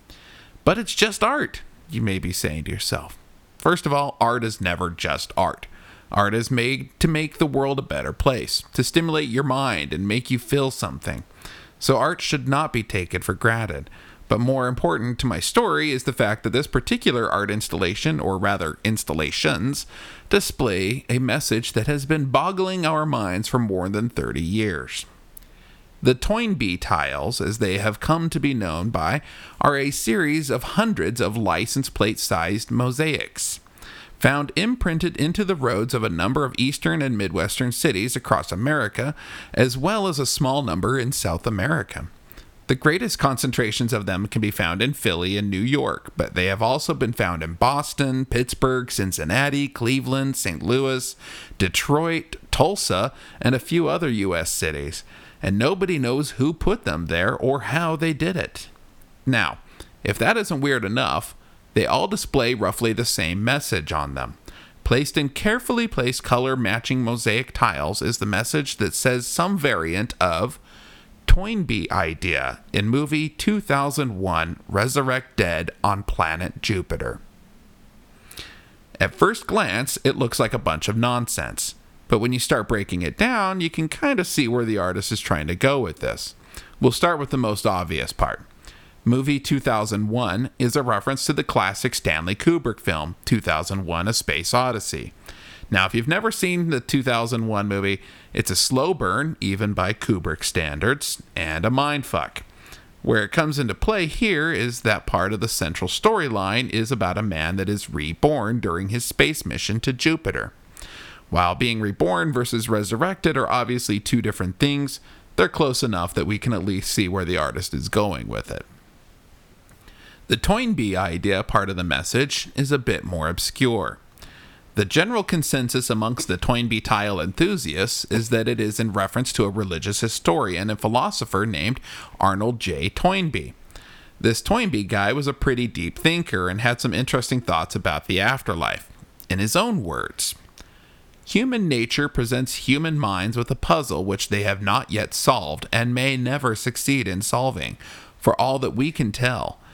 But it's just art, you may be saying to yourself. First of all, art is never just art. Art is made to make the world a better place, to stimulate your mind and make you feel something. So art should not be taken for granted. But more important to my story is the fact that this particular art installation, or rather installations, display a message that has been boggling our minds for more than 30 years. The Toynbee tiles, as they have come to be known by, are a series of hundreds of license plate sized mosaics found imprinted into the roads of a number of eastern and midwestern cities across America, as well as a small number in South America. The greatest concentrations of them can be found in Philly and New York, but they have also been found in Boston, Pittsburgh, Cincinnati, Cleveland, St. Louis, Detroit, Tulsa, and a few other U.S. cities. And nobody knows who put them there or how they did it. Now, if that isn't weird enough, they all display roughly the same message on them. Placed in carefully placed color matching mosaic tiles is the message that says some variant of Toynbee idea in movie 2001 Resurrect Dead on Planet Jupiter. At first glance, it looks like a bunch of nonsense. But when you start breaking it down, you can kind of see where the artist is trying to go with this. We'll start with the most obvious part. Movie 2001 is a reference to the classic Stanley Kubrick film, 2001 A Space Odyssey. Now, if you've never seen the 2001 movie, it's a slow burn, even by Kubrick standards, and a mindfuck. Where it comes into play here is that part of the central storyline is about a man that is reborn during his space mission to Jupiter. While being reborn versus resurrected are obviously two different things, they're close enough that we can at least see where the artist is going with it. The Toynbee idea part of the message is a bit more obscure. The general consensus amongst the Toynbee tile enthusiasts is that it is in reference to a religious historian and philosopher named Arnold J. Toynbee. This Toynbee guy was a pretty deep thinker and had some interesting thoughts about the afterlife. In his own words, Human nature presents human minds with a puzzle which they have not yet solved and may never succeed in solving, for all that we can tell.